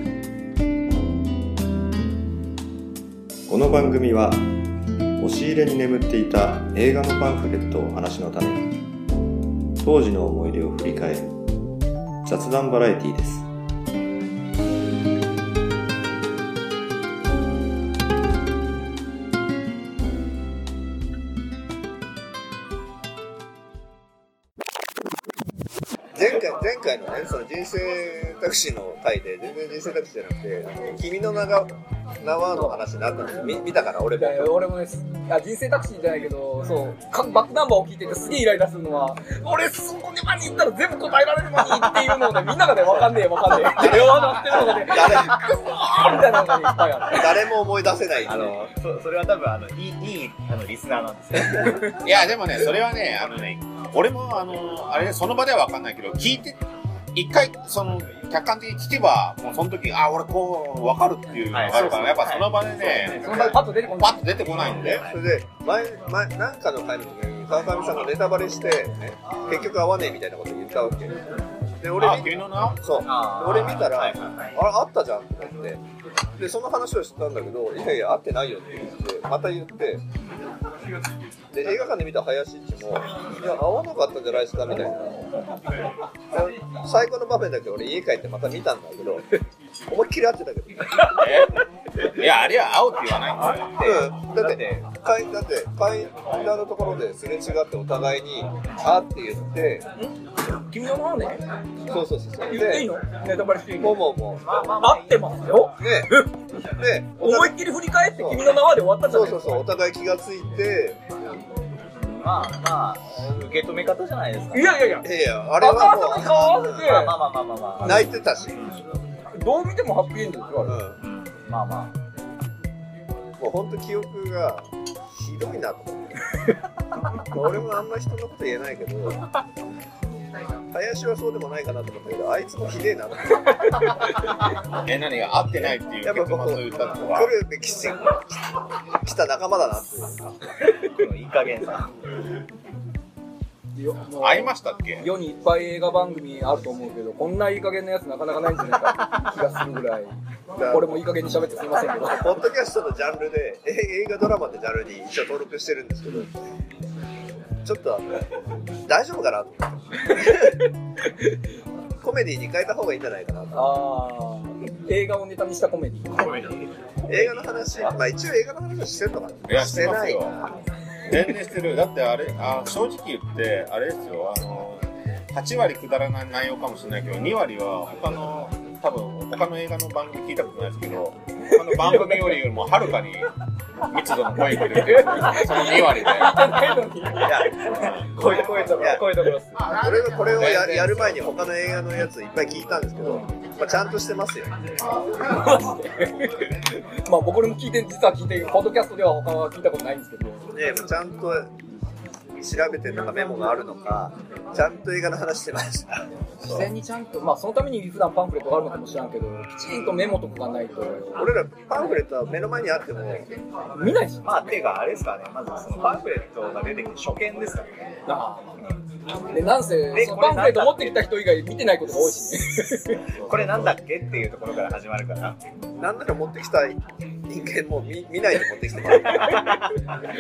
この番組は押し入れに眠っていた映画のパンフレットを話の種に当時の思い出を振り返る雑談バラエティーです前回前回のねその人生タクシーの回で全然人生タクシーじゃなくて「君の名が名は」の話になったんですよ見見たから俺いやいやも俺もですあ人生タクシーじゃないけどそうかバックナンバーを聞いててすげえイライラするのは俺そこまで行ったら全部答えられるのにっていうのをね みんながね分かんねえ分かんねえ電話鳴ってるのがね誰クソーみたいなのがねいっぱいある誰も思い出せないあの、そそれは多分あのいいいいあのリスナーなんですよ。いや、でもね、それはね、あのね、俺も、あの、あれ、その場では分かんないけど、聞いて、一回、その、客観的に聞けば、もうその時、あ、俺こう、分かるっていうのがあるかはら、やいっぱその場でね、その場でパッと出てこパないッと出てこないんで、それで前前なんかの回の時に川上さんがネタバレして、ね結局会わねえみたいなこと言ったわけで俺あ、見君の名そう あー俺見たら、はいはいはいあれあったじゃんって思ってでその話をしたんだけど「いやいや会ってないよ」って言ってまた言ってで映画館で見た林一も「いや会わなかったんじゃないですか」みたいな最高の場面だけど俺家帰ってまた見たんだけど思いっきり会ってたけど、えいや、あれは青って言わないんですよ。うん、だって階だって階段のところですれ違ってお互いに「あ」って言って君の名はねそうそうそうそう言っていでいのネタバレしていいものうもうも合ってますようねでお 思互いっきり振り返って君の名はで終わったじゃそうないそうですそうお互い気がついてまあまあ、受け止め方じゃないですか、かいやいやいやいやいや、あれあかはあさにも顔合わまあまあせまあまあまあまあ。う泣いてたし、てどう見てもハッピーエンドでしょうん、あれもまあまう本当記憶がひどいなと思って。俺もあんま人のこと言えないけど、林はそうでもないかなと思ったけど、あいつもひでえなと思って。え、何が合ってないっていうやっぱ結こう末を言ったのは来、るべきし来た仲間だなっていうか。あ、このいい加減さ。よもう会いましたっけ世にいっぱい映画番組あると思うけどこんないい加減なやつなかなかないんじゃないかって気がするぐらい俺もいい加減に喋ってすみませんけどポッドキャストのジャンルで、え映画ドラマってジャンルに一応登録してるんですけど、ちょっとあの大丈夫かなと思って。コメディに変えた方がいいんじゃないかなと。ああ映画をネタにしたコメディ映画の話、まあ一応映画の話はしてんのかいなやししててなますいよな。全然してる。だってあれ、あ正直言って、あれですよ、あの、8割くだらない内容かもしれないけど、2割は他の、多分他の映画の番組聞いたことないですけど、他の番組よりもはるかに密度の濃いこと言ってる。その2割で。ないのにいや、声と声といや声ところです俺はこれをややる前に他の映画のやついっぱい聞いたんですけど、まあ、ちゃんとしてますよ。マジでまあ僕も聞いて実は聞いてポッドキャストでは他は聞いたことないんですけどね、ちゃんと調べてなんかメモがあるのか、ちゃんと映画の話してました。事前にちゃんとまあそのために普段パンフレットがあるのかもしれんけどきちんとメモとかがないと俺らパンフレットは目の前にあっても、見ないしまあ、ていうか、あれですかね、まずそのパンフレットが出てきて初見ですからね。なでなんせでそのこれパンフレット持ってきた人以外見てないことが多いしねこれなんだっけっていうところから始まるから。なんなら持ってきた人間も見見ないで持ってきてもらう